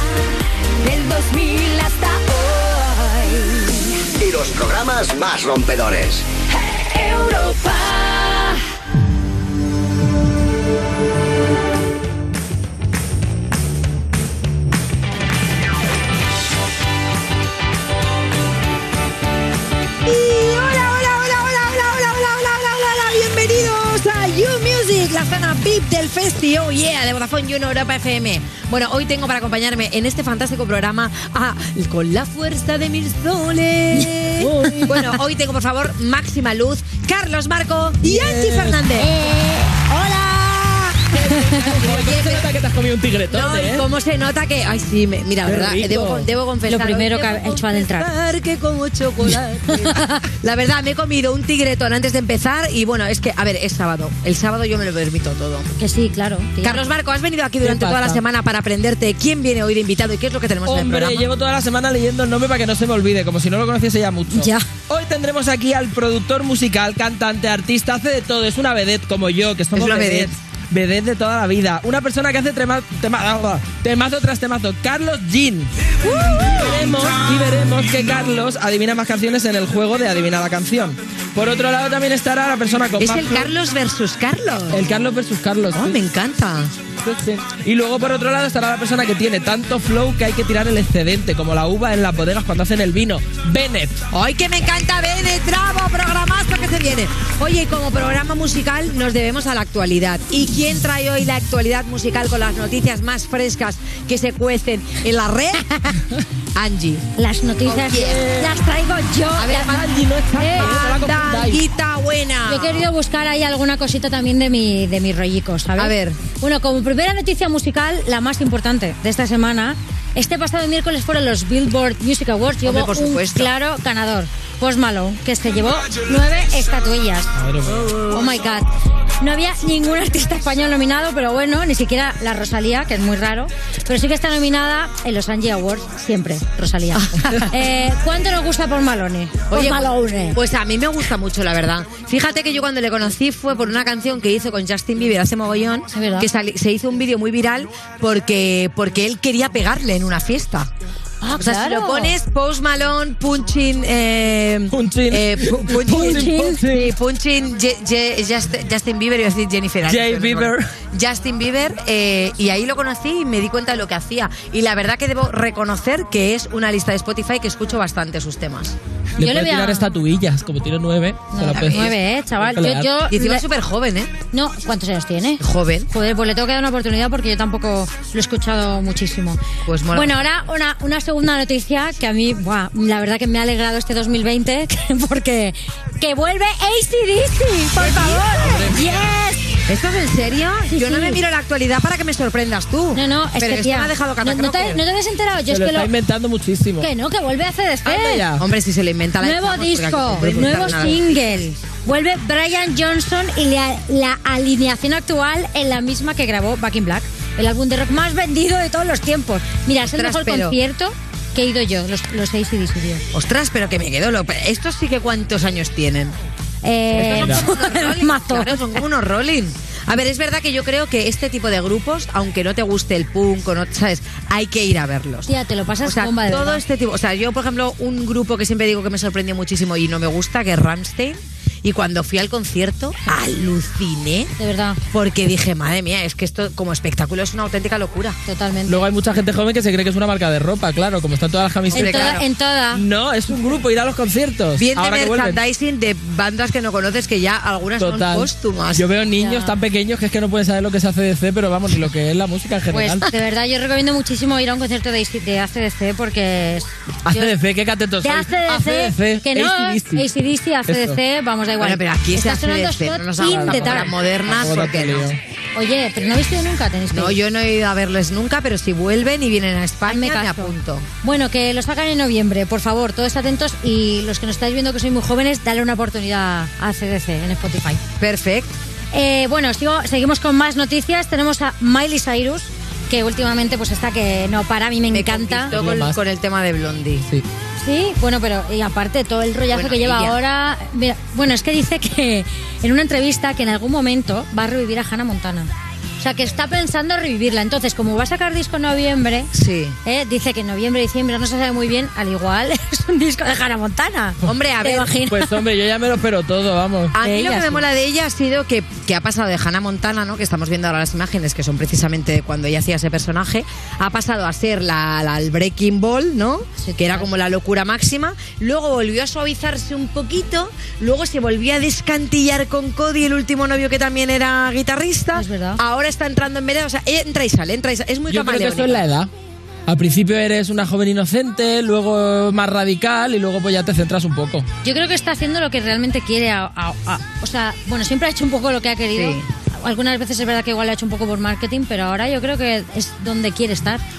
del 2000 hasta hoy. Y los programas más rompedores. Europa. VIP del Festi, oh yeah, de Vodafone en Europa FM. Bueno, hoy tengo para acompañarme en este fantástico programa a Con la fuerza de mis soles. bueno, hoy tengo por favor máxima luz, Carlos Marco y Angie Fernández. ¿Cómo se nota que te has comido un tigretón, No, eh? cómo se nota que. Ay, sí, me- mira, Qué verdad, debo, debo confesar. Lo primero que ha hecho al entrar. que como chocolate. La verdad, me he comido un tigretón antes de empezar y bueno, es que, a ver, es sábado. El sábado yo me lo permito todo. Que sí, claro. Carlos Marco, has venido aquí durante toda la semana para aprenderte quién viene hoy de invitado y qué es lo que tenemos en el Hombre, programa. llevo toda la semana leyendo el nombre para que no se me olvide, como si no lo conociese ya mucho. Ya. Hoy tendremos aquí al productor musical, cantante, artista, hace de todo, es una vedette como yo, que somos Es una vedettes. vedette. Vedette de toda la vida. Una persona que hace tema, tema- temazo tras temazo. Carlos Jean. Y veremos, y veremos que Carlos adivina más canciones en el juego de Adivina la canción. Por otro lado también estará la persona con Es más el Carlos versus Carlos. El Carlos versus Carlos. Oh, sí. me encanta. Y luego por otro lado estará la persona que tiene tanto flow que hay que tirar el excedente, como la uva en las bodegas cuando hacen el vino. Bennett. ¡Ay, que me encanta Bennett! ¡Bravo! Programazo que se viene. Oye, y como programa musical nos debemos a la actualidad. ¿Y quién trae hoy la actualidad musical con las noticias más frescas que se cuecen en la red? Angie. Las noticias las traigo yo. A ver, Angie no está. Eh, no la ¡Anda, confundáis. Anguita buena! Yo he querido buscar ahí alguna cosita también de mi, de mis rollicos, ¿sabes? A ver. Bueno, como primera noticia musical, la más importante de esta semana, este pasado miércoles fueron los Billboard Music Awards y hubo por un claro ganador, Post Malone, que se llevó nueve estatuillas. Oh my god. No había ningún artista español nominado, pero bueno, ni siquiera la Rosalía, que es muy raro. Pero sí que está nominada en los Angie Awards, siempre, Rosalía. Eh, ¿Cuánto nos gusta por Malone? Post Oye, Malone. pues a mí me gusta mucho, la verdad. Fíjate que yo cuando le conocí fue por una canción que hizo con Justin Bieber hace mogollón, que se hizo un vídeo muy viral porque, porque él quería pegarle en una fiesta. Ah, O sea, si claro. lo pones Post Malone, Punching... Eh, Punching. eh, pu- punching, Punching. sí, punching Je- Je- Just- Justin Bieber, iba a decir Jennifer Jay Bieber. Justin Bieber, eh, y ahí lo conocí y me di cuenta de lo que hacía. Y la verdad que debo reconocer que es una lista de Spotify que escucho bastante sus temas. Le Yo le voy a- tirar estatuillas, como tiene nueve. se la No, puede- nueve, eh, chaval. Yo, yo Y encima le- es súper joven, ¿eh? No, ¿cuántos años tiene? Joven. Joder, pues le tengo que dar una oportunidad porque yo tampoco lo he escuchado muchísimo. Pues mola bueno, ahora una, una segunda noticia que a mí, buah, la verdad que me ha alegrado este 2020 porque que vuelve ACDC, por favor. Yes. ¿Esto es en serio? Sí, Yo no sí. me miro la actualidad para que me sorprendas tú. No, no, es Pero que tía, me ha dejado no, no, te, no te habías enterado, yo Se es lo que está lo inventando muchísimo. que no, que vuelve. Anda ya. Hombre, si se le inventa la Nuevo disco, nuevo single. Vuelve Brian Johnson y la, la alineación actual en la misma que grabó Back in Black, el álbum de rock más vendido de todos los tiempos. Mira, es el Ostras, mejor pero- concierto que he ido yo, los, los ACDC, tío. Ostras, pero que me quedo loco. ¿Estos sí que cuántos años tienen? Eh, Estos son como unos Rolling, claro, son como unos rolling. A ver, es verdad que yo creo que este tipo de grupos, aunque no te guste el punk o no, ¿sabes? Hay que ir a verlos. Tía, te lo pasas O sea, bomba de todo verdad. este tipo. O sea, yo, por ejemplo, un grupo que siempre digo que me sorprendió muchísimo y no me gusta, que es Ramstein. Y cuando fui al concierto, aluciné. De verdad, Porque dije, madre mía, es que esto como espectáculo es una auténtica locura. totalmente. Luego hay mucha gente joven que se cree que es una marca de ropa, claro, como están todas las en, camisetas. toda, claro. en toda. No, es un grupo, ir a los conciertos. Bien de merchandising de bandas que no conoces, que ya algunas Total. son póstumas. Yo veo niños Ya. tan pequeños que es que no pueden saber lo que es ACDC, pero vamos, ni lo que es la música en Pues general. de verdad yo recomiendo muchísimo ir a un concierto de, de ACDC porque es... yo- ACDC, qué catetos de sois. ACDC, que no, AC/DC. ACDC, ACDC, vamos, da igual. Bueno, pero aquí se Está sonando hace Scott no nos hagamos las modernas, Tampoco porque no. Oye, pero no habéis ido nunca, tenéis que No, ir. yo no he ido a verles nunca, pero si vuelven y vienen a España, me, caso. apunto. Bueno, que lo sacan en noviembre, por favor, todos atentos y los que nos estáis viendo que sois muy jóvenes, dale una oportunidad a CDC en Spotify. Perfecto. Eh, bueno, sigo- seguimos con más noticias. Tenemos a Miley Cyrus, que últimamente pues está que no para, a mí me Me encanta. con, el tema de Blondie. Sí. Sí, bueno, pero y aparte todo el rollazo Bueno, que lleva ella. ahora. mira, bueno, es que dice que en una entrevista que en algún momento va a revivir a Hannah Montana. O sea, que está pensando revivirla. Entonces, como va a sacar disco en noviembre, Sí. eh, dice que en noviembre, diciembre no se sabe muy bien, al igual es un disco de Hannah Montana. Hombre, a ¿Te ver. imaginas? Pues hombre, yo ya me lo espero todo, vamos. A mí lo que me sí. mola de ella ha sido que, que ha pasado de Hannah Montana, ¿no? que estamos viendo ahora las imágenes, que son precisamente cuando ella hacía ese personaje, ha pasado a ser la, la- el Breaking Ball, ¿no? Sí, que era como la locura máxima. Luego volvió a suavizarse un poquito, luego se volvió a descantillar con Cody, el último novio que también era guitarrista. Es verdad. Ahora está entrando en vereda, o sea, entra y sale, entra y sale. Es muy Yo creo que eso es la edad. Al principio eres una joven inocente, luego más radical y luego pues ya te centras un poco. Yo creo que está haciendo lo que realmente quiere. a- a- a- o sea, bueno, siempre ha hecho un poco lo que ha querido. Sí. Algunas veces es verdad que igual lo ha hecho un poco por marketing, pero ahora yo creo que es donde quiere estar.